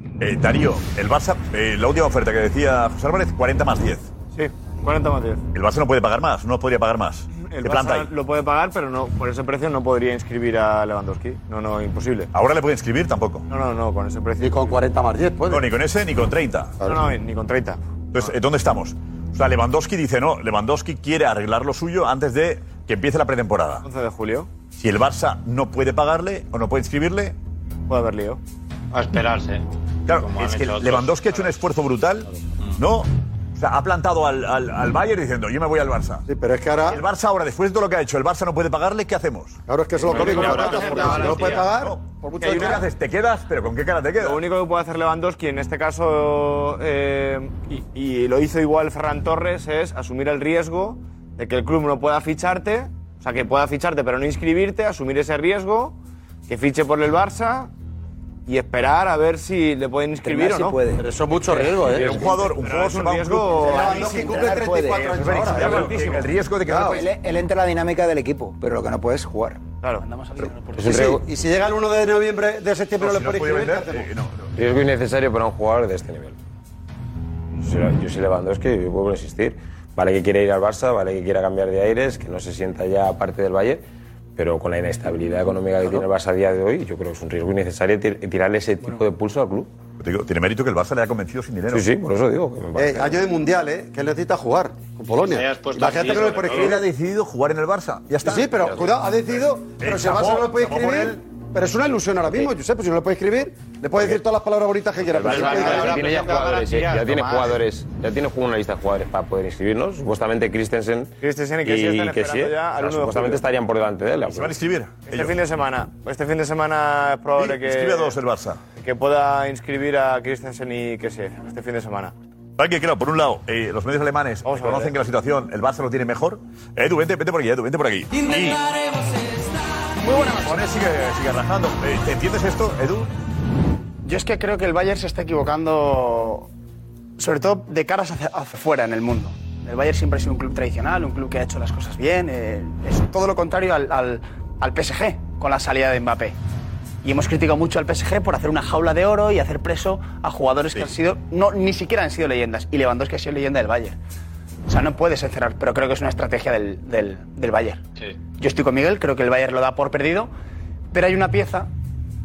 Eh, Darío, el Barça, eh, la última oferta que decía José Álvarez, 40 más 10. Sí, 40 más 10. El Barça no puede pagar más, no podría pagar más. El ¿Qué planta Barça hay? lo puede pagar, pero no por ese precio no podría inscribir a Lewandowski. No, no, imposible. ¿Ahora le puede inscribir tampoco? No, no, no, con ese precio. Ni con 40 más 10 No, ni con ese ni con 30. No, no, ni con 30. Entonces, eh, ¿dónde estamos? O sea, Lewandowski dice no, Lewandowski quiere arreglar lo suyo antes de que empiece la pretemporada. 11 de julio. Si el Barça no puede pagarle o no puede inscribirle, puede haber lío. A esperarse. Claro, Como es han que hecho otros. Lewandowski ha hecho un esfuerzo brutal, ¿no? O sea, ha plantado al, al, al Bayern diciendo, yo me voy al Barça. Sí, pero es que ahora... El Barça ahora, después de todo lo que ha hecho, el Barça no puede pagarle, ¿qué hacemos? Claro, es que eso es lo cómico, pero porque si no lo puede pagar, por mucho que que ¿qué haces? ¿Te quedas? ¿Pero con qué cara te quedas? Lo único que puede hacer Lewandowski en este caso, eh, y, y lo hizo igual Ferran Torres, es asumir el riesgo de que el club no pueda ficharte, o sea, que pueda ficharte pero no inscribirte, asumir ese riesgo, que fiche por el Barça y esperar a ver si le pueden inscribir Entrenar sí o no. puede. Pero eso es mucho riesgo, ¿eh? Un jugador, un Pero jugador es se un va a un riesgo. club- Lewandowski cumple 34 años ahora, ¿eh? El riesgo de que Claro, él, él entra en la dinámica del equipo, pero lo que no puede es jugar. Claro. Sí, sí. Y si llega Pues el 1 de noviembre, de septiembre, no, le puede puede inscribir, ¿qué vender, eh, hacemos? Riesgo innecesario para un jugador de este nivel. Yo soy- Yo soy Lewandowski y vuelvo a insistir. Vale que quiera ir al Barça, vale que quiera cambiar de aires, que no se sienta ya parte del Bayern, pero con la inestabilidad económica que tiene el Barça a día de hoy, yo creo que es un riesgo innecesario tir- tirarle ese tipo de pulso al club. tiene mérito que el Barça le haya convencido sin dinero. Sí, sí, por eso digo. que me parece- Eh, año de mundial, ¿eh? Que él necesita jugar con Polonia. Te hayas puesto Imagínate así, que no le sobre puede todo. escribir. Él ha decidido jugar en el Barça. Ya está. Sí, pero Ya cuidado, ha está. decidido. Pero Eh, si el Barça chapó, no lo puede chapó por escribir. Pero es una ilusión ahora mismo, Josep. Si no lo puede escribir, le puede decir todas las palabras bonitas que quiera. El Barça- pero si el no Barça puede- Ah, tiene ya jugadores, eh, ya tiene jugadores, ya tiene una lista de jugadores para poder inscribirnos. Supuestamente Christensen, Christensen y Kessie están Kessie, esperando ya o al sea, 1 de supuestamente julio. estarían por delante de él. van a inscribir? Este fin de semana. Este fin de semana es probable que. Inscribe a dos el Barça. Que pueda inscribir a Christensen y que sé, este fin de semana. Vale, que claro, por un lado, eh, los medios alemanes a ver, reconocen eh. que la situación, el Barça lo tiene mejor. Edu, vente, vente por aquí, Edu, vente por aquí. Y Muy buena con él sigue, sigue rajando. Eh, ¿te ¿Entiendes esto, Edu? Yo es que creo que el Bayern se está equivocando, sobre todo de caras hacia, hacia fuera en el mundo. El Bayern siempre ha sido un club tradicional, un club que ha hecho las cosas bien. eh, es todo lo contrario al, al- al PSG con la salida de Mbappé. Y hemos criticado mucho al PSG por hacer una jaula de oro y hacer preso a jugadores que han sido, no, ni siquiera han sido leyendas. Y Lewandowski ha sido leyenda del Bayern. O sea, no puedes encerrar, pero creo que es una estrategia del, del, del Bayern. Yo estoy con Miguel, creo que el Bayern lo da por perdido, pero hay una pieza